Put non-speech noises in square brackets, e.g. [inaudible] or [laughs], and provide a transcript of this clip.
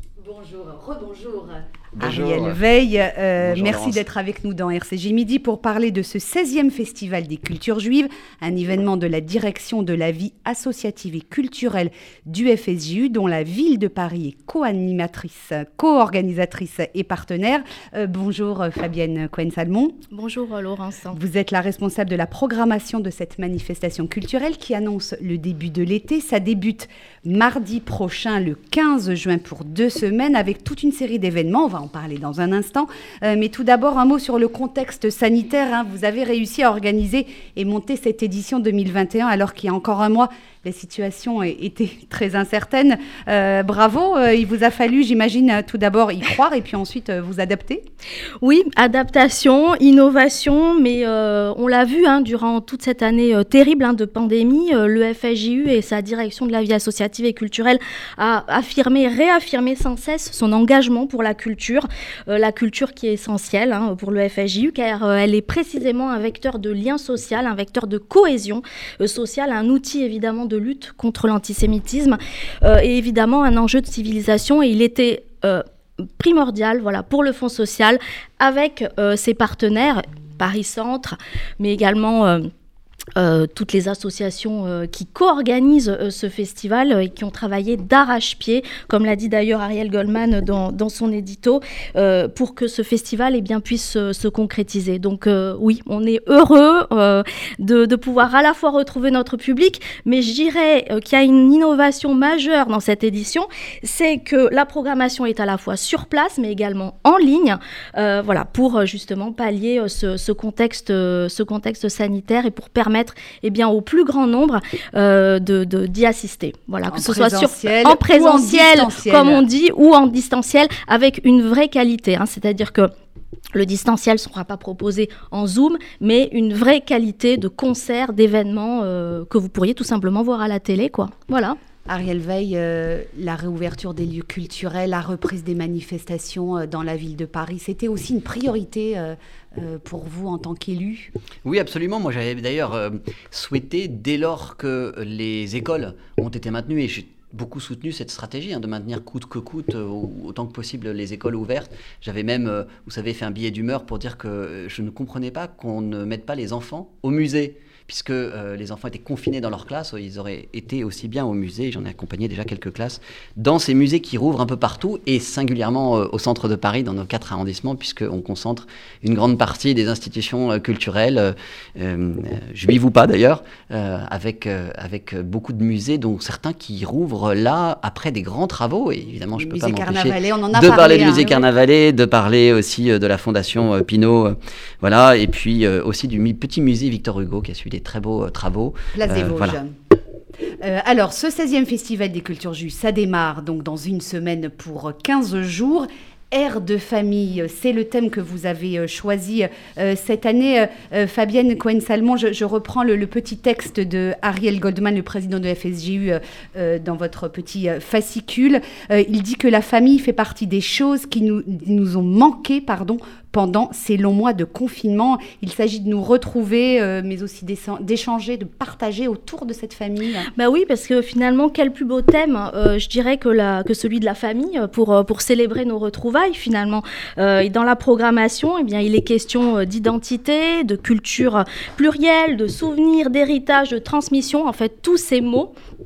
Bonjour, rebonjour. Ariel Veil, euh, merci d'être avec nous dans RCJ Midi pour parler de ce 16e Festival des cultures juives, un événement de la direction de la vie associative et culturelle du FSJU, dont la ville de Paris est co-animatrice, co-organisatrice et partenaire. Euh, bonjour euh, Fabienne Cohen-Salmon. Bonjour Laurence. Vous êtes la responsable de la programmation de cette manifestation culturelle qui annonce le début de l'été. Ça débute mardi prochain, le 15 juin, pour deux semaines, avec toute une série d'événements. On va en parler dans un instant. Euh, mais tout d'abord, un mot sur le contexte sanitaire. Hein. Vous avez réussi à organiser et monter cette édition 2021 alors qu'il y a encore un mois, la situation était [laughs] très incertaine. Euh, bravo, euh, il vous a fallu, j'imagine, euh, tout d'abord y croire et puis ensuite vous adapter. Oui, adaptation, innovation, mais on l'a vu hein, durant toute cette année terrible hein, de pandémie, le FSJU et sa direction de la vie associative et culturelle a affirmé, réaffirmé sans cesse son engagement pour la culture, la culture qui est essentielle hein, pour le FSJU car elle est précisément un vecteur de lien social, un vecteur de cohésion sociale, un outil évidemment de de lutte contre l'antisémitisme euh, et évidemment un enjeu de civilisation. Et il était euh, primordial voilà, pour le Fonds social avec euh, ses partenaires, Paris Centre, mais également euh, toutes les associations euh, qui co-organisent euh, ce festival et qui ont travaillé d'arrache-pied, comme l'a dit d'ailleurs Ariel Goldman dans, son édito, pour que ce festival eh bien, puisse se concrétiser. Donc oui, on est heureux de, pouvoir à la fois retrouver notre public, mais je dirais qu'il y a une innovation majeure dans cette édition, c'est que la programmation est à la fois sur place, mais également en ligne, voilà, pour justement pallier ce contexte sanitaire et pour permettre permettre eh bien, au plus grand nombre euh, de, d'y assister. Voilà, que ce soit sur, en présentiel, comme on dit, ou en distanciel, avec une vraie qualité. Hein. C'est-à-dire que le distanciel ne sera pas proposé en Zoom, mais une vraie qualité de concert, d'événements euh, que vous pourriez tout simplement voir à la télé. Quoi. Voilà. Ariel Veil, euh, la réouverture des lieux culturels, la reprise des manifestations euh, dans la ville de Paris, c'était aussi une priorité euh, pour vous en tant qu'élu? Oui, absolument. Moi, j'avais d'ailleurs souhaité, dès lors que les écoles ont été maintenues, et j'ai beaucoup soutenu cette stratégie hein, de maintenir coûte que coûte autant que possible les écoles ouvertes. J'avais même, vous savez, fait un billet d'humeur pour dire que je ne comprenais pas qu'on ne mette pas les enfants au musée puisque euh, les enfants étaient confinés dans leur classe, ils auraient été aussi bien au musée, j'en ai accompagné déjà quelques classes, dans ces musées qui rouvrent un peu partout, et singulièrement euh, au centre de Paris, dans nos quatre arrondissements, puisqu'on concentre une grande partie des institutions euh, culturelles, juives ou pas d'ailleurs, avec, avec beaucoup de musées, dont certains qui rouvrent là après des grands travaux, et évidemment je ne peux pas m'empêcher de parler du musée Carnavalet, de parler aussi de la fondation Pinault, voilà, et puis aussi du petit musée Victor Hugo qui a suivi des très beaux euh, travaux. Place des euh, Vosges. Euh, alors, ce 16e Festival des cultures juives, ça démarre donc dans une semaine pour 15 jours. Air de famille, c'est le thème que vous avez choisi cette année. Fabienne Cohen-Salmon, je, reprends le, petit texte de Ariel Goldman, le président de FSJU, dans votre petit fascicule. il dit que la famille fait partie des choses qui nous, nous ont manqué pardon, pendant ces longs mois de confinement. Il s'agit de nous retrouver, euh, mais aussi d'échanger, de partager autour de cette famille. Bah oui, parce que finalement, quel plus beau thème, euh, je dirais, que, celui de la famille pour, euh, célébrer nos retrouvailles finalement. et dans la programmation, eh bien, il est question d'identité, de culture plurielle, de souvenirs, d'héritage, de transmission, en fait, tous ces mots